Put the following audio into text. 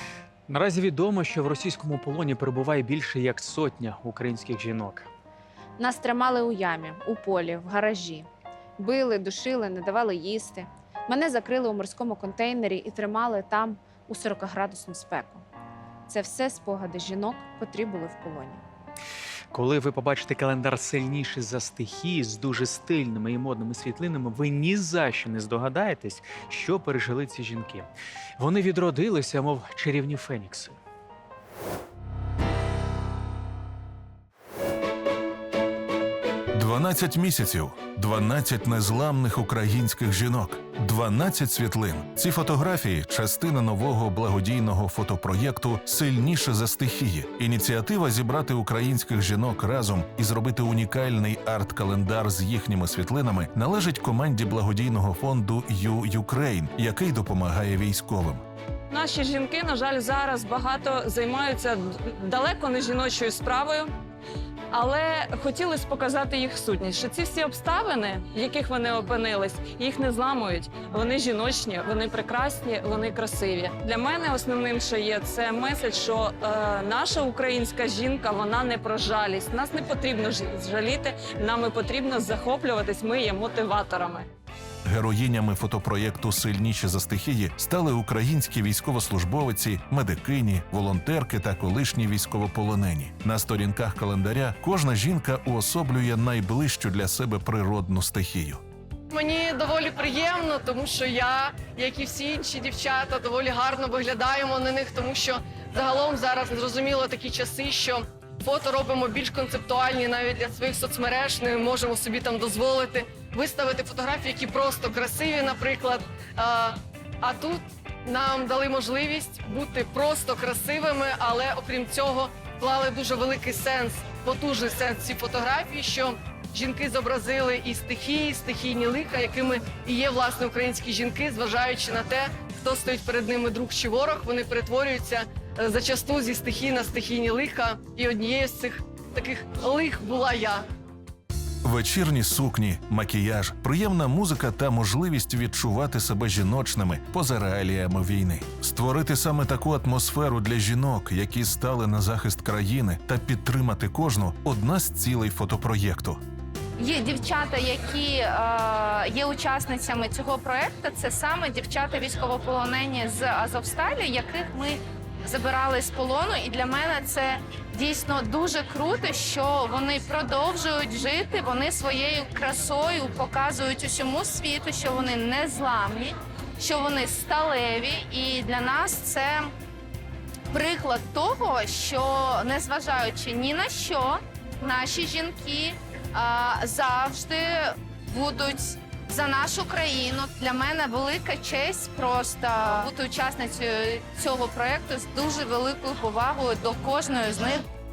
Наразі відомо, що в російському полоні перебуває більше як сотня українських жінок. Нас тримали у ямі, у полі, в гаражі. Били, душили, не давали їсти. Мене закрили у морському контейнері і тримали там у 40-градусну спеку. Це все спогади жінок, котрі були в полоні. Коли ви побачите календар сильніший за стихії з дуже стильними і модними світлинами, ви ні за що не здогадаєтесь, що пережили ці жінки. Вони відродилися, мов чарівні фенікси. «12 місяців, 12 незламних українських жінок, 12 світлин. Ці фотографії частина нового благодійного фотопроєкту Сильніше за стихії. Ініціатива зібрати українських жінок разом і зробити унікальний арт-календар з їхніми світлинами належить команді благодійного фонду «Ю Юкрейн», який допомагає військовим. Наші жінки, на жаль, зараз багато займаються далеко не жіночою справою. Але хотілося показати їх сутність, що ці всі обставини, в яких вони опинились, їх не зламують. Вони жіночні, вони прекрасні, вони красиві. Для мене основним, що є, це меседж, що е, наша українська жінка вона не про жалість. Нас не потрібно жаліти, нами потрібно захоплюватись. Ми є мотиваторами. Героїнями фотопроєкту Сильніші за стихії стали українські військовослужбовиці, медикині, волонтерки та колишні військовополонені. На сторінках календаря кожна жінка уособлює найближчу для себе природну стихію. Мені доволі приємно, тому що я, як і всі інші дівчата, доволі гарно виглядаємо на них, тому що загалом зараз зрозуміло такі часи, що фото робимо більш концептуальні навіть для своїх соцмереж. Не можемо собі там дозволити виставити фотографії, які просто красиві, наприклад. А, тут нам дали можливість бути просто красивими, але окрім цього вклали дуже великий сенс, потужний сенс ці фотографії, що жінки зобразили і стихії, і стихійні лиха, якими і є власне українські жінки, зважаючи на те, хто стоїть перед ними друг чи ворог, вони перетворюються зачасту зі стихій на стихійні лиха. І однією з цих таких лих була я. Вечірні сукні, макіяж, приємна музика та можливість відчувати себе жіночними поза реаліями війни, створити саме таку атмосферу для жінок, які стали на захист країни, та підтримати кожну одна з цілей фотопроєкту. Є дівчата, які е, є учасницями цього проекту. Це саме дівчата військовополонені з Азовсталі, яких ми забирали з полону. І для мене це дійсно дуже круто, що вони продовжують жити. Вони своєю красою показують усьому світу, що вони не зламні, що вони сталеві. І для нас це приклад того, що незважаючи ні на що, наші жінки а, завжди будуть за нашу країну. Для мене велика честь просто бути учасницею цього проекту з дуже великою повагою до кожної з них.